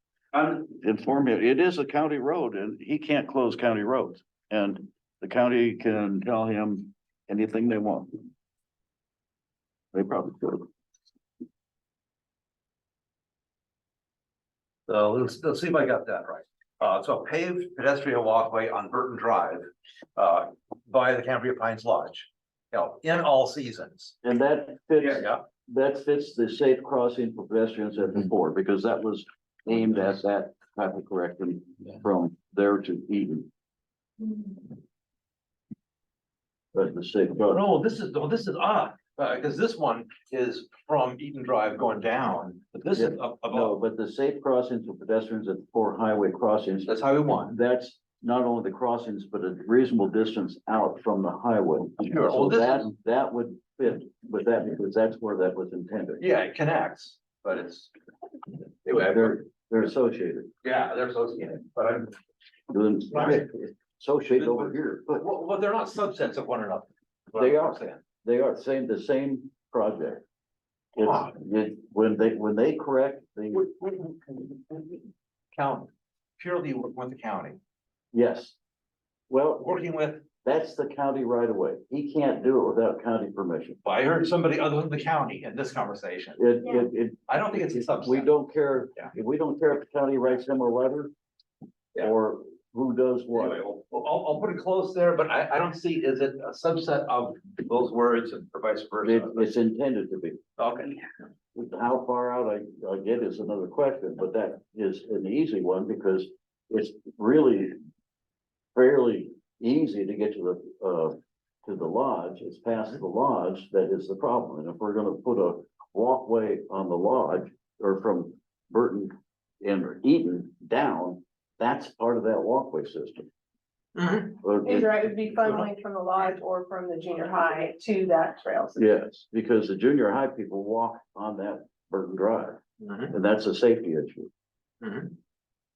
I'm, inform you, it is a county road and he can't close county roads. And the county can tell him anything they want. They probably could. so let's, let's see if I got that right. Uh, so paved pedestrian walkway on Burton Drive, uh, by the Cambria Pines Lodge. You know, in all seasons. And that fits, Yeah, that fits the safe crossing for pedestrians at the board, because that was aimed at that type of correction from there to Eden. But the safe, Oh, road, no, this is, no, this is odd, uh, because this one is from Eaton Drive going down, but this is no, up above, but the safe crossings for pedestrians at the four highway crossings that's how we want. that's not only the crossings, but a reasonable distance out from the highway. Sure, So well, this that, is- that would fit with that, because that's where that was intended. Yeah, it connects, but it's. Anyway, I've They're, heard- they're associated. yeah, they're associated, but I'm, Then- Right. Associated over here, but well, well, they're not subsets of one another. They are. Saying. they are same, the same project. Ah. It's, it, when they, when they correct the, We, we, we- count purely with the county, yes. Well, working with, that's the county right away. He can't do it without county permission. I heard somebody other than the county in this conversation. It, Yeah. it, it I don't think it's a We subset. don't care, Yeah. if we don't care if the county writes them a letter. Yeah. Or who does Anyway, what. I'll, I'll, I'll put it close there, but I, I don't see, is it a subset of those words and or vice It, versa? it's intended to be. Okay, How far out I, I get is another question, but that is an easy one because it's really fairly easy to get to the, uh, to the lodge. It's past the lodge that is the problem. And if we're gonna put a walkway on the lodge or from Burton and Eaton down, that's part of that walkway system. Mhm. Or Is it- right, it'd be funneling from the lodge or from the junior high to that trail. system. Yes, because the junior high people walk on that Burton Drive, Mhm. and that's a safety issue. Mhm.